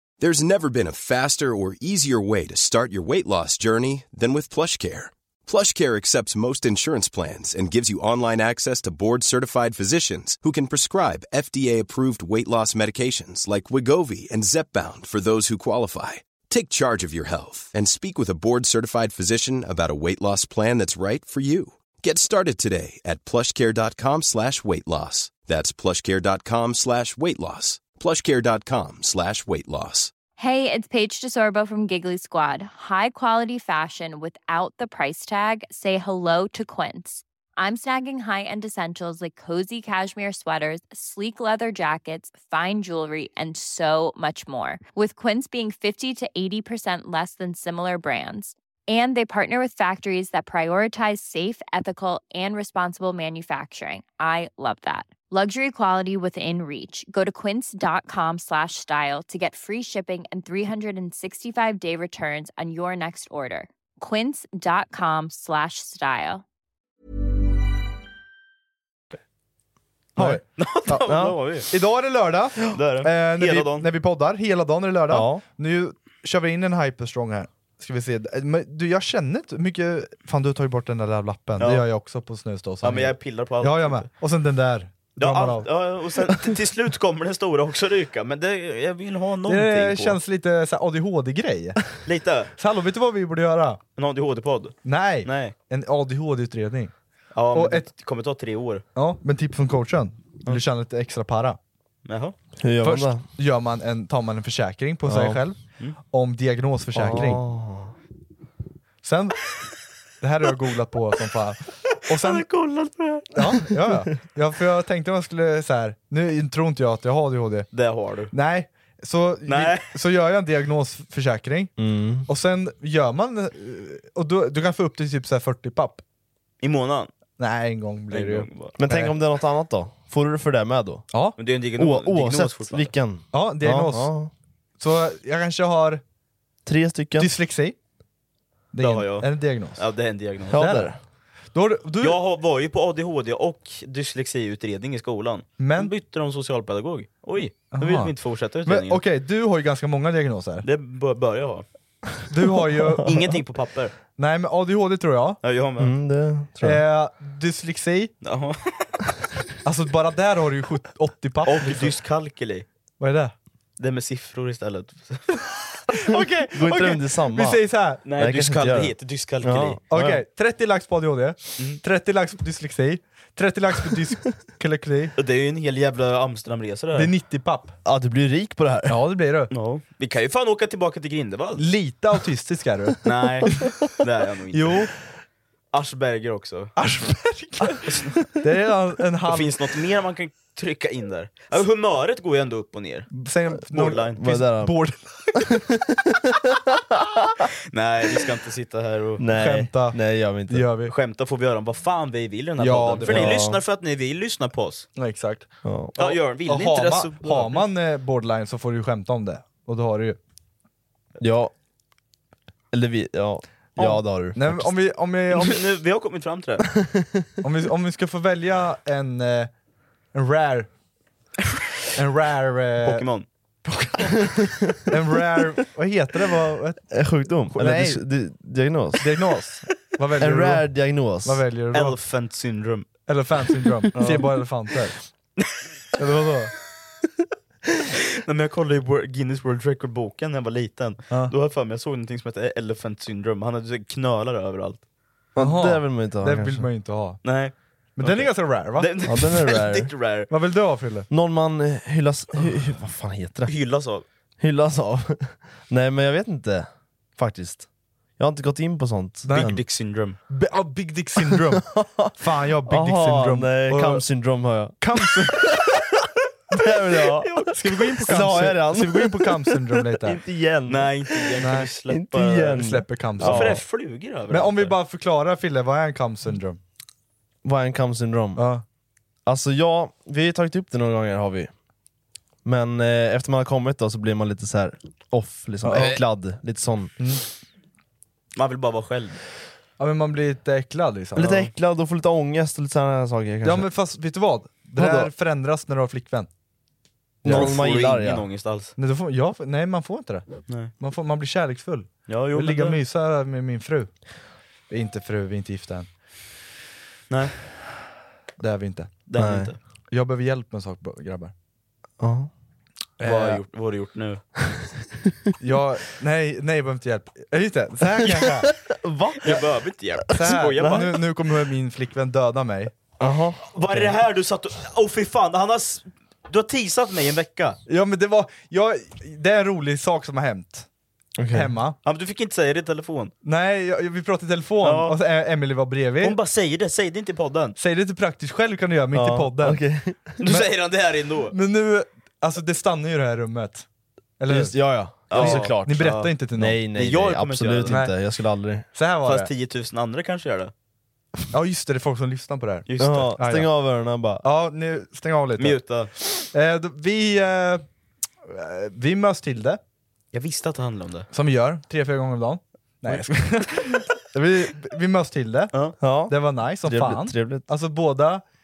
There's never been a faster or easier way to start your weight loss journey than with PlushCare. PlushCare accepts most insurance plans and gives you online access to board-certified physicians who can prescribe FDA-approved weight loss medications like Wigovi and Zepbound for those who qualify. Take charge of your health and speak with a board-certified physician about a weight loss plan that's right for you. Get started today at plushcare.com slash weight loss. That's plushcare.com slash weight loss. plushcare.com slash weight loss. Hey, it's Paige DeSorbo from Giggly Squad. High quality fashion without the price tag. Say hello to Quince. I'm snagging high-end essentials like cozy cashmere sweaters, sleek leather jackets, fine jewelry, and so much more. With Quince being 50 to 80% less than similar brands. And they partner with factories that prioritize safe, ethical, and responsible manufacturing. I love that. Luxury quality within reach. Go to quince.com slash style to get free shipping and 365 day returns on your next order. Quince.com slash style. Har vi. Ja, Ja. där var vi. Idag är det lördag. Det är det. Eh, när, Hela vi, dagen. när vi poddar. Hela dagen är det lördag. Ja. Nu kör vi in en hyperstrong här. Ska vi se. Eh, Men, du, jag känner inte mycket... Fan, du har tagit bort den där jävla lappen. Ja. Det gör jag också på snus då. Ja men jag pillar på allt. Ja, jag med. Och sen den där. Ja, Drar man allt, av. ja, och sen t- till slut kommer den stora också ryka, men det, jag vill ha någonting Det på. känns lite så här ADHD-grej. Lite, Så hallå, vet du vad vi borde göra? en ADHD-podd. Nej, Nej. en ADHD-utredning. Ja, Och men ett- det kommer ta tre år. Ja, men tips från coachen. Vill du tjäna lite extra para? Jaha. Hur gör Först man det? gör man en, tar man en försäkring på sig Ja. själv, Mm. om diagnosförsäkring. Ah. Sen, det här har jag googlat på som fan. Och sen, kollat på det ja, ja, ja. ja, för jag tänkte man skulle så här. nu tror inte jag att jag har ADHD. Det har du. Nej, så, Nej. så gör jag en diagnosförsäkring, och sen gör man, eh, och du, du kan få upp till typ så här 40 papp. I månaden. Nej, en gång blir det En ju. gång bara. Men Eh. tänk om det är något annat då? Får du det för det med då? Ja, Men det är en diagnos, O- diagnos oavsett fortfarande. vilken? ja, diagnos. Ja, ja. Så jag kanske har Tre stycken? dyslexi. Det Det är har en, jag. en diagnos. Ja det är en diagnos. ja, där. där. Där. Då har du, du, Jag har- var ju på ADHD och dyslexiutredning i skolan. Men- Sen bytte de socialpedagog. Oj, då vill Aha. de inte fortsätta Men utredningen. okej, du har ju ganska många diagnoser. Det bör börjar jag ha. Du har ju... Ingenting på papper. nej men ADHD tror jag. Ja, jag med. Mm, det tror jag. Eh, dyslexi, Jaha. alltså bara där har du ju 70 80 papp. Och dyskalkyli. Vad är det? Det är med siffror istället. Okej, Går inte det Eh, okej. under samma? Vi säger så här. Nej, Nej, kanske inte dyskal- gör det det. heter dyskalkyli. Ja. Mm. Okej, 30 lax på ADHD, 30 lax på dyslexi, 30 lax på dyskalkyli. Och Det är ju en hel jävla Amsterdamresa det Det är här. 90 papp. Ja, du blir rik på det här. Ja, det blir du. Ja. Vi kan ju fan åka tillbaka till Grindelvald. Lite autistisk är du. Nej, det är jag nog inte. Jo, Aschberger också. Aschberger. Det är en- en Det halv... finns något mer man kan trycka in där. Ja, humöret går ju ändå upp och ner. Sen, Borderline. Finns, Vad är det då? borderline. Nej, vi ska inte sitta här och Nej, Skämta. nej gör vi inte. Det gör vi. skämta får vi göra om vad fan vi vill i den här Ja, podden. det- För ja. ni lyssnar för att ni vill lyssna på oss. Ja, exakt. Ja. Ja, gör, vill Och ni inte det har, så... man, har man eh, borderline så får du ju skämta om det. Och då har du ju. ja. Eller vi, ja. Ja det har du. Nej, men om, vi, om, vi, om, Nu, vi har kommit fram till det. om, vi, om vi ska få välja en, eh, en rare... En rare... eh, Pokémon. En rare... Vad heter det? Vad, vad, En sjukdom? Eller Nej. dis- di- diagnos? diagnos? Vad väljer En du rare då? diagnos. Vad väljer du då? Elephant syndrome. Elefant syndrom. Ser bara elefanter. Eller vadå? Nej, men jag kollade i Wor- Guinness World Record-boken när jag var liten. Ja. Då har jag för mig jag såg någonting som hette Elephant syndrome. Han hade så här knölar överallt. Ja, Jaha. det vill man inte ha Det kanske. vill man ju inte ha. Nej. Men den är ganska rare va? Den, Ja, den är väldigt rare. Vad vill du ha Frille? Någon man hyllas... Hy, hy, vad fan heter det? Hyllas av. Hyllas av? Nej men jag vet inte, faktiskt. Jag har inte gått in på sånt. Big Dick syndrome. B- ah, big dick syndrome. Fan jag har big dick syndrome. nej, Och- cum syndrom har jag. Kamps- Det vill jag ha. Ska vi gå in på Sa jag kamp redan? Ska vi gå in på kamp syndrom lite? Inte igen. Nej, inte igen. Kan Nej, vi släppa... inte igen. Vi släpper kamp Varför är syndrom. det flugor överallt? Men om vi där? bara förklarar Frille, vad är en kamp syndrom? Vad är en cum syndrom? Ja. Alltså ja, vi har ju tagit upp det några gånger har vi. Men eh, efter man har kommit då så blir man lite så här off, liksom Ja. äcklad, lite sån. Man vill bara vara själv. ja men man blir lite äcklad liksom. Lite äcklad och får lite ångest och lite sådana här saker kanske. Ja men fast vet du vad? Det Vadå? där förändras när du har flickvän. Då Någon får man du gillar ingen ja. ångest alls. Nej, då får, ja, nej man får inte det. Nej. Man, får, man blir kärleksfull. Ja, Jag jo, vill men ligga och det- mysa med min fru. Vi är inte fru, vi är inte gifta än. Nej, Det är vi inte. det har Nej. vi inte. Jag behöver hjälp med en sak bro- grabbar. Ja. Vad har, jag gjort, vad har du gjort nu? Jag, nej, nej jag behöver inte hjälp. Äh, just det, så här kan jag säga. Va? Jag behöver inte hjälp. Så här, Skoja bara. nu, nu kommer min flickvän döda mig. Jaha. Vad är det här du satt och... Åh fy fan, han har... s- Du har teasat mig en vecka. Ja men det var, jag, det är en rolig sak som har hänt. Hemma. Ja, men du fick inte säga det i telefon. Nej, jag, jag- vi pratade i telefon Ja. och så, Ä- Emily var bredvid. Hon bara säger det, säg det inte i podden. Säg det till praktiskt själv kan du göra, men inte i podden. Okej. Nu säger han det här ändå. Men nu, alltså det stannar ju i det här rummet. Eller hur? Just, ja, ja. ja såklart. Ni berättar inte till någon. Nej, nej, Jag nej kommer inte absolut göra inte. det. Jag skulle aldrig. Så här var Fast det. 10 000 andra kanske gör det. Ja just det, det är folk som lyssnar på det här. Just Jaha, Ja, stäng ja. av öronen bara. Ja, nu, stäng av det. lite. Muta. Eh, då, vi, eh, eh, vi möts till det, Jag visste att det handlade om det. som vi gör, tre, fyra gånger om dagen. Nej, jag skojar. vi, vi möts till det, Ja. det var nice som trevligt, fan. trevligt. Alltså båda